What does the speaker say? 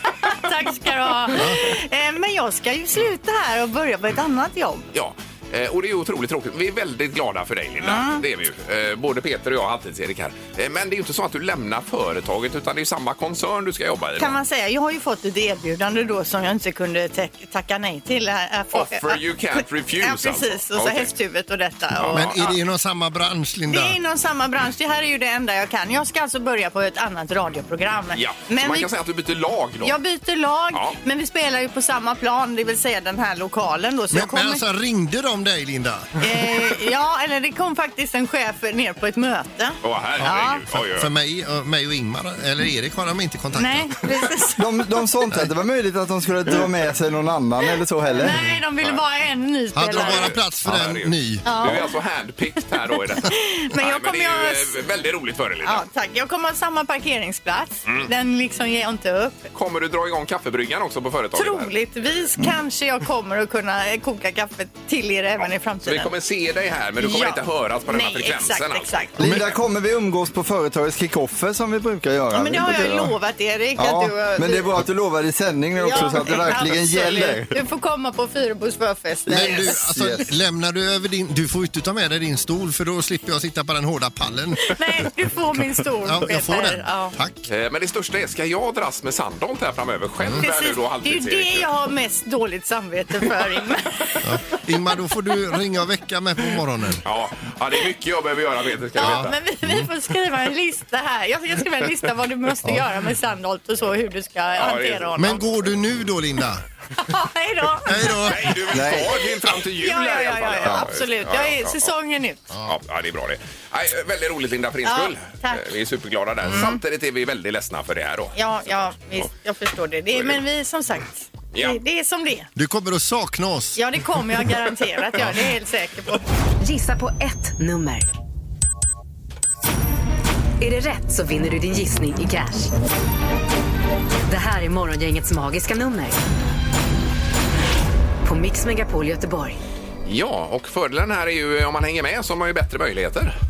Tack ska du ha. Eh, Men jag ska ju sluta här och börja på ett annat jobb. Ja. Eh, Och det är otroligt tråkigt. Vi är väldigt glada för dig Linda. Det är vi ju. Eh, Både Peter och jag och Halvtids-Erik här. Eh, Men det är ju inte så att du lämnar företaget utan det är ju samma koncern du ska jobba i. Kan man säga. Jag har ju fått ett erbjudande då som jag inte kunde tack- tacka nej till. Här- här- Offer you can't refuse, Ja, precis. alltså. Och så Okej. hästhuvudet och detta. Och, Men är det inom samma bransch, Det Linda? är inom samma bransch. Det här är ju det enda jag kan. Jag ska alltså börja på ett annat radioprogram. Ja. Men så man vi, kan säga att du byter lag då. jag byter lag, Ja. men vi spelar ju på samma plan, det vill säga den här lokalen då. Så Men, jag kommer, men alltså, ringde de dig, Linda? eh, ja, eller det kom faktiskt en chef ner på ett möte. Åh herregud. Oj, oj, För, oj. för mig, och- mig och Ingmar, eller Erik, har de inte kontaktat. Nej, precis. De, de sa inte att det var möjligt att de skulle dra med sig någon annan eller så heller. Nej, de ville bara en ny Hade de spelare. bara plats för Ja, en herregud. ny? Du är alltså handpicked här då i detta. Nej, Men jag det kommer är att- ju eh, väldigt roligt för dig Linda. Ja, tack. Jag kommer ha samma parkeringsplats. Mm. Den liksom ger jag inte upp. Kommer du dra igång kaffebryggan också på företaget? här? Troligtvis Mm. kanske jag kommer att kunna eh, koka kaffe till er även i Så vi framtiden. kommer se dig här men du kommer Ja. inte höras på den här Nej, frekvensen exakt, alltså. exakt. Linda, kommer vi umgås på företagets kickoffer som vi brukar göra? Ja, men det har jag ju Vi brukar- lovat Erik. Ja, att du, har- men det är bra att du lovar i sändningen också Ja, så att det verkligen absolut. gäller. Du får komma på Fyrebos förfest. Men du, Yes, alltså, yes. lämnar du över din... Du får ju inte ta med dig din stol för då slipper jag sitta på den hårda pallen. Nej, du får min stol Ja, jag får Peter. den. Ja. Tack. Eh, Men det största är, ska jag dras med Sandholt här framöver själv? Där du Precis, då det är ju halvtids det jag har mest dåligt samvete för Ingmar. Ja. Ingmar, då får du ringa och väcka mig på morgonen. Ja. ja, det är mycket jag behöver göra Peter ska du Ja, veta. men vi, vi får skriva en lista här. Jag ska skriva en lista vad du måste göra med Sandholt och så hur du ska det är- hantera honom. Men går du nu då, Linda? Ja, Hej då! Hej då! Nej, du vill Nej. ta till fram till jul Ja, ja, här i alla ja, fall. ja, ja, absolut. Ja, Jag ja, är ja. säsongen ut. Ja, ja, det är bra det. Nej, väldigt roligt Linda för din Ja, skull. tack. Mm. Eh, Vi är superglada där. Samtidigt är vi väldigt ledsna för det här då. Ja, ja, visst. Jag förstår det. det är, men vi, som sagt, Ja. det, det är som det är. Du kommer att sakna oss. Ja, det kommer jag garanterat göra. Det är jag helt säker på. Gissa på ett nummer. Är det rätt så vinner du din gissning i cash. Det här är Morgongängets magiska nummer. På Mix Megapol Göteborg. Ja, och fördelen här är ju om man hänger med så har man ju bättre möjligheter.